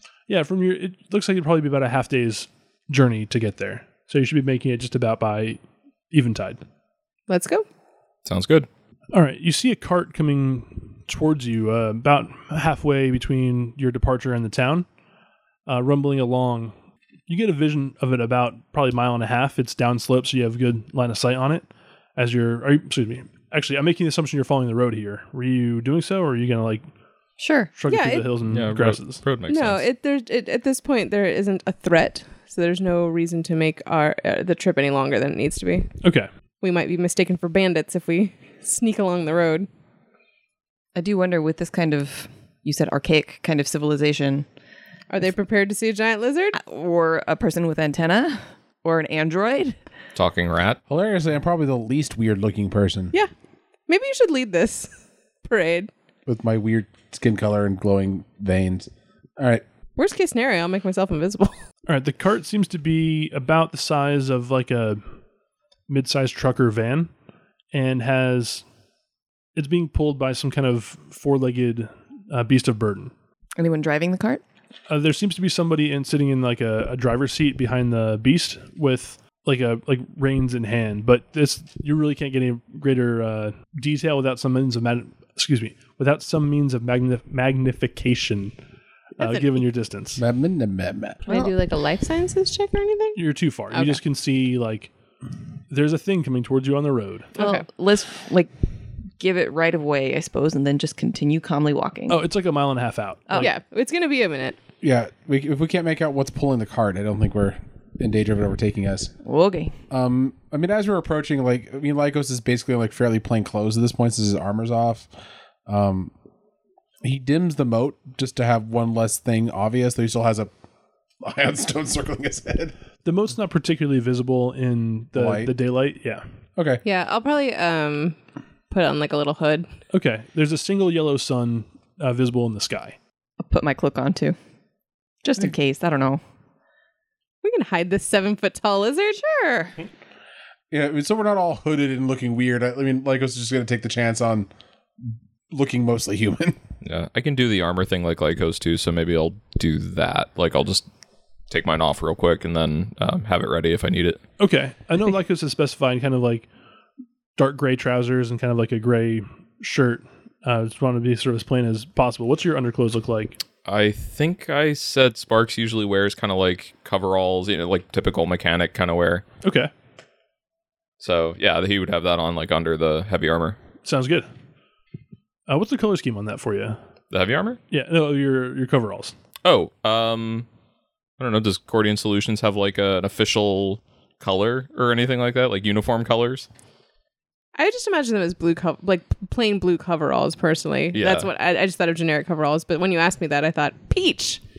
Yeah, from your, it looks like it'd probably be about a half day's journey to get there. So you should be making it just about by eventide. Let's go. Sounds good. All right, you see a cart coming towards you, uh, about halfway between your departure and the town, uh, rumbling along. You get a vision of it about probably a mile and a half. It's downslope, so you have a good line of sight on it. As you're, are you, excuse me. Actually, I'm making the assumption you're following the road here. Were you doing so, or are you gonna like Sure. shrug Yeah, through the it- hills and Yeah, road- grasses? Road, makes no, sense. it, there, it, at this point, there isn't a threat. So there's no reason to make our uh, the trip any longer than it needs to be. Okay, We might be mistaken for bandits if we sneak along the road. I do wonder with this kind of, you said archaic kind of civilization, Are they prepared to see a giant lizard? or a person with antenna, or an android. Talking rat. Hilariously, I'm probably the least weird looking person Yeah. Maybe you should lead this parade. with my weird skin color and glowing veins. All right. Worst case scenario, I'll make myself invisible. all right. The cart seems to be about the size of like a mid-sized trucker van, and has it's being pulled by some kind of four-legged uh, beast of burden. Anyone driving the cart? Uh, there seems to be somebody in sitting in like a, a driver's seat behind the beast with like a like reins in hand. But this you really can't get any greater uh, detail without some means of mag- excuse me without some means of magnif- magnification, uh, given your distance. Meh, meh, meh, meh, meh. Can I do like a life sciences check or anything? You're too far. You just can see like there's a thing coming towards you on the road. Well, let's like give it right of way, I suppose, and then just continue calmly walking. Oh, it's like a mile and a half out. Like, Oh, Yeah, it's going to be a minute. Yeah, we, if we can't make out what's pulling the cart, I don't think we're in danger of it overtaking us. Okay. Um, I mean, as we're approaching, like, I mean, Lycos is basically like fairly plain clothes at this point since his armor's off. Um, he dims the moat just to have one less thing obvious. Though he still has a ion stone circling his head. The moat's not particularly visible in the, Light. the daylight. Yeah. Okay, Yeah, I'll probably um put on like a little hood. Okay. There's a single yellow sun uh, visible in the sky. I'll put my cloak on too. Just in case. I don't know. We can hide this seven foot tall lizard. Sure. yeah. I mean, so we're not all hooded and looking weird. I, I mean, Lycos is just gonna take the chance on looking mostly human. Yeah, I can do the armor thing like Lycos too, so maybe I'll do that. Like I'll just take mine off real quick and then um, have it ready if I need it. Okay. I know Lycos is specifying kind of like dark gray trousers and kind of like a gray shirt. Uh, just want to be sort of as plain as possible. What's your underclothes look like? I think I said Sparks usually wears kind of like coveralls, you know, like typical mechanic kind of wear. Okay. So yeah, he would have that on like under the heavy armor. Sounds good. Uh, what's the color scheme on that for you? The heavy armor? Yeah, no, your your coveralls. Oh, um, I don't know. Does Cordian Solutions have like a, an official color or anything like that? Like uniform colors? I just imagine them as blue, co- like plain blue coveralls. Personally, Yeah. that's what I, I just thought of generic coveralls. But when you asked me that, I thought peach.